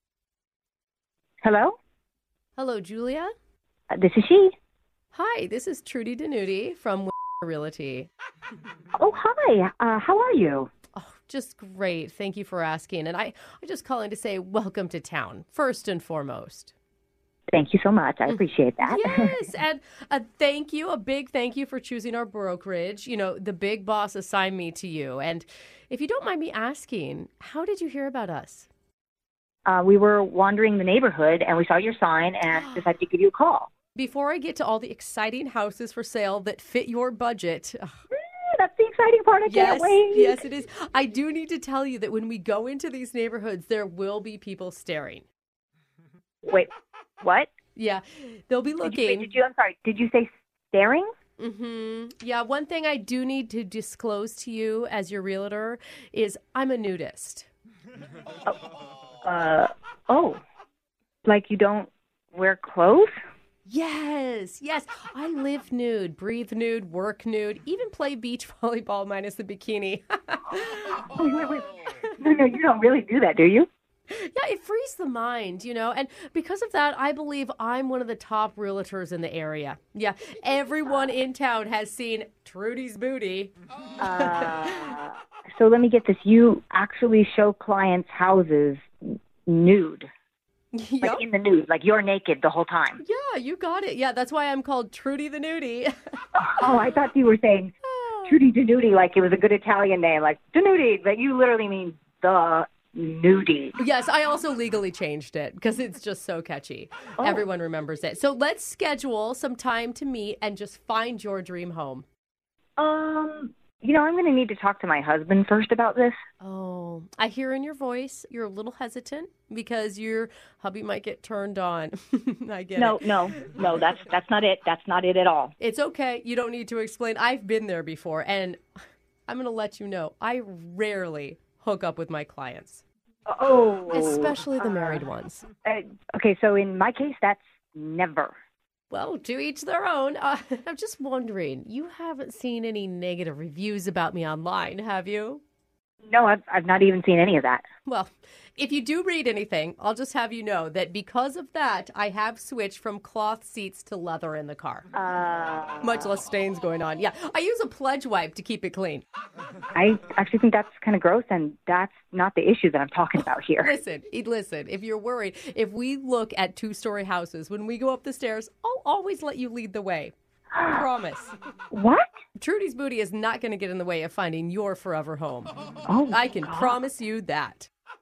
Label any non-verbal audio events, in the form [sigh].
Hello, Hello, Julia. Uh, this is she. Hi, this is Trudy Danuti from Realty. Oh, hi. Uh, how are you? Oh, just great. Thank you for asking. And I, I just calling to say welcome to town, first and foremost. Thank you so much. I appreciate that. Mm. [laughs] Yes, and a thank you, a big thank you for choosing our brokerage. You know, the big boss assigned me to you. And if you don't mind me asking, how did you hear about us? [laughs] Uh, we were wandering the neighborhood and we saw your sign [gasps] and decided to give you a call. Before I get to all the exciting houses for sale that fit your budget, Yeah, that's the exciting part. I yes, can't wait. yes, it is. I do need to tell you that when we go into these neighborhoods, there will be people staring. Wait, what? Yeah, they'll be Did you, wait, looking. did you? I'm sorry. Did you say staring? hmm Yeah, one thing I do need to disclose to you as your realtor is I'm a nudist. Uh, oh, like you don't wear clothes? [laughs] Yes, yes. I live nude, breathe nude, work nude, even play beach [laughs] volleyball minus the bikini. [laughs] Oh, wait, wait. No, no, you don't really do that, do you? Yeah, it frees the mind, you know. And because of that, I believe I'm one of the top realtors in the area. Yeah, everyone in town has seen Trudy's booty. Uh, so let me get this. You actually show clients houses nude, like Yep. in the nude, like you're naked the whole time. Yeah, you got it. Yeah, that's why I'm called Trudy the Nudie. [laughs] Oh, I thought you were saying Trudy Danuti, like it was a good Italian name, like Danuti, but you literally mean the nudie. yes, I also legally changed it because it's just so catchy. Everyone remembers it. So let's schedule some time to meet and just find your dream home. Um, you know, I'm going to need to talk to my husband first about this. Oh, I hear in your voice you're a little hesitant because your hubby might get turned on. [laughs] I get it. No, no, no, that's that's not it. That's not it at all. It's okay. You don't need to explain. I've been there before, and I'm going to let you know I rarely hook up with my clients, Oh. Oh, especially the married ones. Uh, okay, so in my case, that's never. Well, to each their own. Uh, [laughs] I'm just wondering, you haven't seen any negative reviews about me online, have you? No, I've I've not even seen any of that. Well, if you do read anything, I'll just have you know that because of that, I have switched from cloth seats to leather in the car. Uh, Much less stains going on. Yeah, I use a pledge wipe to keep it clean. I actually think that's kind of gross, and that's not the issue that I'm talking about [laughs] here. Listen, eh, listen, if you're worried, if we look at two story houses, when we go up the stairs, I'll always let you lead the way. Promise. What? Trudy's booty is not going to get in the way of finding your forever home. Oh, I can promise you that.